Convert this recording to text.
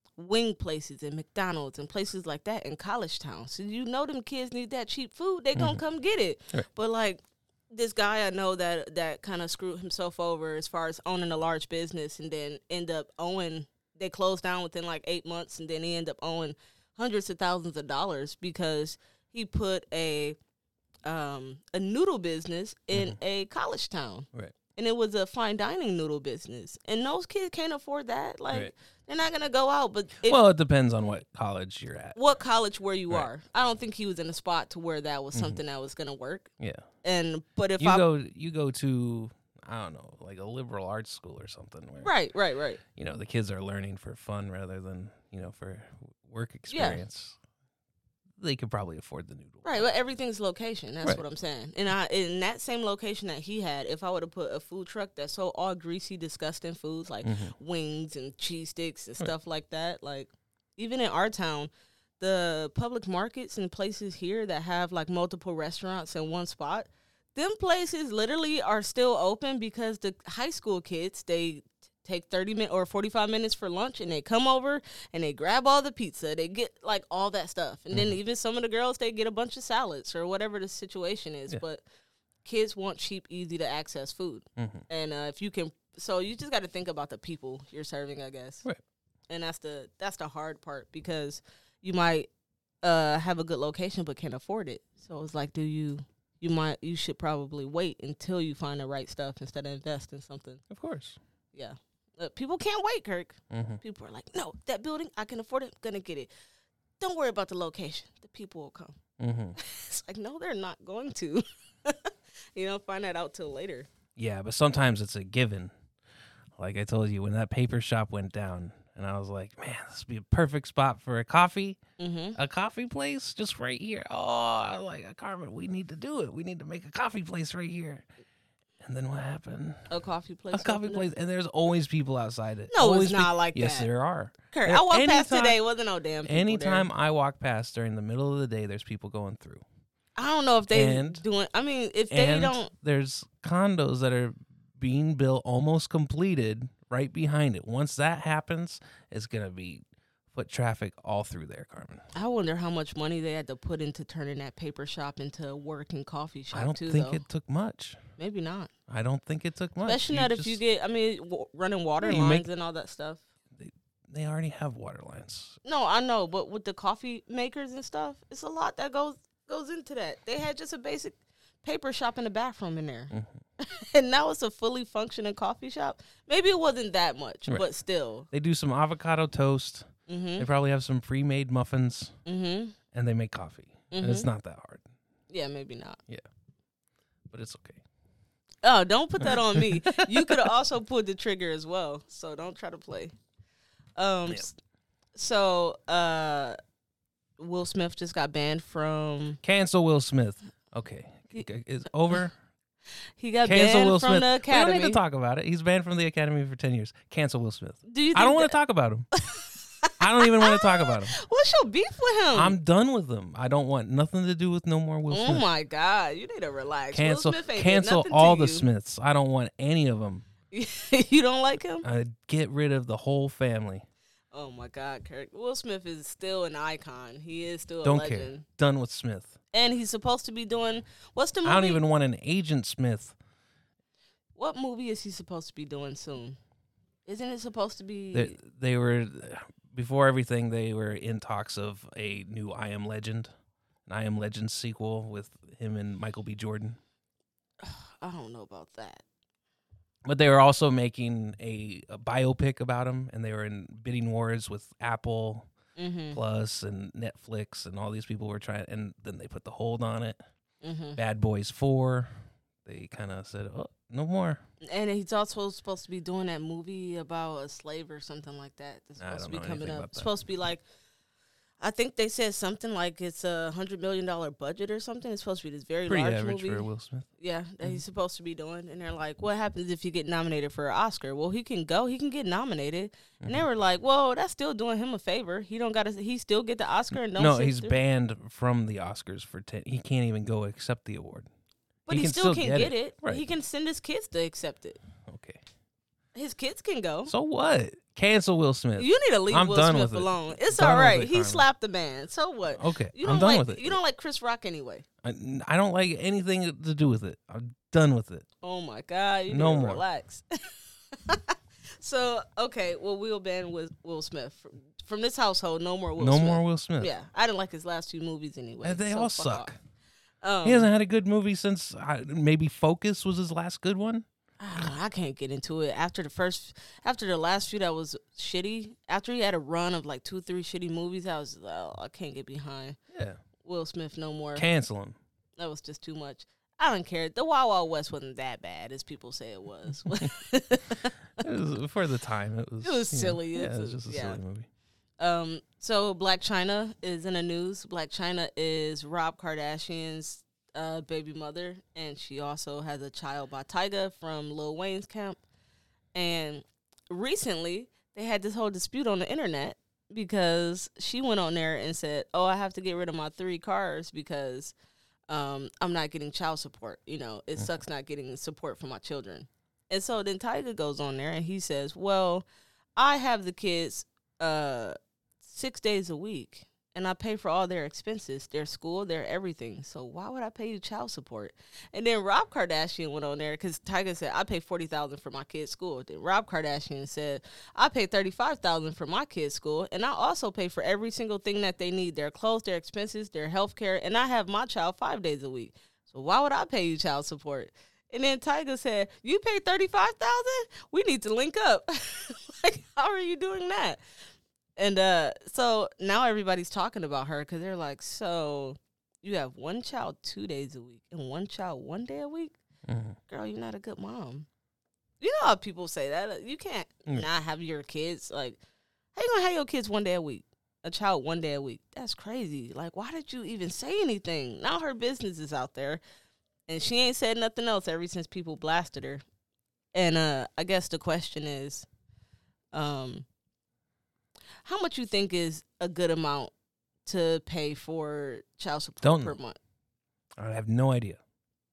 wing places and McDonald's and places like that in college towns. So you know them kids need that cheap food, they gonna Mhm. come get it. Right. But like this guy I know that that kind of screwed himself over as far as owning a large business and then end up owing they closed down within like eight months and then he ended up owing hundreds of thousands of dollars because he put a um a noodle business in a college town. Right. And it was a fine dining noodle business. And those kids can't afford that. Like Right. they're not gonna go out. But if, well, it depends on what college you're at. what college where you Right. are. I don't think he was in a spot to where that was mm-hmm. something that was gonna work. Yeah. And but if You I go you go to I don't know, like a liberal arts school or something where right, right, right. you know, the kids are learning for fun rather than, you know, for work experience. They could probably afford the noodle. Right, but everything's location. That's Right. what I'm saying. And I in that same location that he had, if I would have put a food truck that sold all greasy, disgusting foods like Mhm. wings and cheese sticks and stuff like that, like even in our town, the public markets and places here that have like multiple restaurants in one spot, them places literally are still open because the high school kids they take 30 minutes or 45 minutes for lunch and they come over and they grab all the pizza they get like all that stuff and then even some of the girls they get a bunch of salads or whatever the situation is Yeah. but kids want cheap easy to access food Mhm. and uh, if you can so you just got to think about the people you're serving i guess Right. and that's the that's the hard part because you might uh have a good location but can't afford it so it's like do you you might you should probably wait until you find the right stuff instead of invest in something Of course. yeah uh, people can't wait kirk hmm people are like no that building i can afford it gonna get it don't worry about the location the people will come Mm-hmm. it's like no they're not going to you don't find that out till later Yeah, but sometimes it's a given. Like I told you, when that paper shop went down, and I was like, man, this would be a perfect spot for a coffee, mm-hmm a coffee place just right here. Oh, like, Carmen, we need to do it. We need to make a coffee place right here. And then what happened? a coffee place A coffee place, and there's always people outside it. No, always it's not like yes, that. Yes, there are. Kurt, Yeah, I walked past today. Wasn't no damn. People Anytime there. I walk past during the middle of the day, there's people going through. I don't know if they And- doing. I mean, if they don't, there's condos that are being built almost completed right behind it. Once that happens, it's gonna be foot traffic all through there, Carmen. I wonder how much money they had to put into turning that paper shop into a working coffee shop I don't too. think though it took much. maybe not. I don't think it took much. Especially You not if you get. I mean, w- running water Yeah, lines make- and all that stuff. They, they already have water lines. No, I know, but with the coffee makers and stuff, it's a lot that goes goes into that. They had just a basic paper shop in the bathroom in there, Mhm. and now it's a fully functioning coffee shop. Maybe it wasn't that much, Right. but still. They do some avocado toast. Mm-hmm. They probably have some pre-made muffins, Mm-hmm. and they make coffee. And it's Mhm. not that hard, Yeah, maybe not. Yeah. But it's okay. Oh, don't put that on me. You could also pulled the trigger as well. So don't try to play. Um Yep. s- so uh Will Smith just got banned from Cancel Will Smith. Okay, it's over. he got Cancel banned Will from Smith. the We don't need to talk about it. He's banned from the academy for ten years. Cancel Will Smith. Do you I don't want to talk about him. I don't even want to talk about him. What's your beef with him? I'm done with him. I don't want nothing to do with no more Will oh Smith. my god, you need to relax. cancel Will Smith ain't cancel all the you. Smiths. I don't want any of them. you don't like him? Uh, get rid of the whole family. Oh my god, Kirk. Will Smith is still an icon. He is still a Don't legend. care. Done with Smith. And he's supposed to be doing what's the movie? I don't even want an Agent Smith. What movie is he supposed to be doing soon? Isn't it supposed to be? They, they were before everything. They were in talks of a new I Am Legend, an I Am Legend sequel with him and Michael B. Jordan. I don't know about that. But they were also making a, a biopic about him, and they were in bidding wars with Apple Mm-hmm. Plus and Netflix, and all these people were trying. And then they put the hold on it. Mm-hmm. Bad Boys Four. They kind of said, "Oh, no more." And he's also supposed to be doing that movie about a slave or something like that. That's supposed to be coming up. supposed to be like, I think they said something like it's a hundred million dollar budget or something. It's supposed to be this very Pretty large average movie. for Will Smith. Yeah, that Mm-hmm. he's supposed to be doing. And they're like, what happens if you get nominated for an Oscar? Well, he can go. He can get nominated. And Mm-hmm. they were like, well, that's still doing him a favor. He don't got to. He still get the Oscar and no, he's through- banned from the Oscars for ten. He can't even go accept the award. But he he, can still, still can get it. it. Right. He can send his kids to accept it. Okay. His kids can go. So what? Cancel Will Smith. You need to leave I'm Will done Smith with it. alone. It's Done all right. it, He slapped the man. So what? Okay, You I'm don't done like with it. you don't like Chris Rock anyway. I, I don't like anything to do with it. I'm done with it. Oh my god, you No need to more. relax. so okay, well we'll ban Will Smith from this household, no more Will no Smith. more Will Smith. Yeah, I didn't like his last two movies anyway. And they so all suck. off. Um, He hasn't had a good movie since maybe Focus was his last good one. I, I can't get into it after the first, after the last few that was shitty. After he had a run of like two, three shitty movies, I was, oh, I can't get behind Yeah, Will Smith no more. cancel him. That was just too much. I don't care. The Wild Wild West wasn't that bad as people say it was. It was, for the time, it was. It was you know, silly. yeah, it was just a yeah. silly movie. Um, so Blac Chyna is in the news. Blac Chyna is Rob Kardashian's uh, baby mother, and she also has a child by Tyga from Lil Wayne's camp. And recently, they had this whole dispute on the internet because she went on there and said, "Oh, I have to get rid of my three cars because um, I'm not getting child support. You know, it sucks not getting support for my children." And so then Tyga goes on there and he says, "Well, I have the kids uh six days a week and I pay for all their expenses, their school, their everything. So why would I pay you child support? And then Rob Kardashian went on there because Tyga said I pay forty thousand for my kid's school. Then Rob Kardashian said I pay thirty five thousand for my kid's school, and I also pay for every single thing that they need: their clothes, their expenses, their health care, and I have my child five days a week. So why would I pay you child support? And then Tyga said, "You pay thirty five thousand? We need to link up. like, how are you doing that?" And uh, so now everybody's talking about her because they're like, "So you have one child two days a week and one child one day a week? Mhm. Girl, you're not a good mom." You know how people say that you can't Mm. not have your kids like. How you gonna have your kids one day a week? A child one day a week? That's crazy. Like, why did you even say anything? Now her business is out there, and she ain't said nothing else ever since people blasted her. And uh, I guess the question is, um, how much you think is a good amount to pay for child support Don't per month? I have no idea.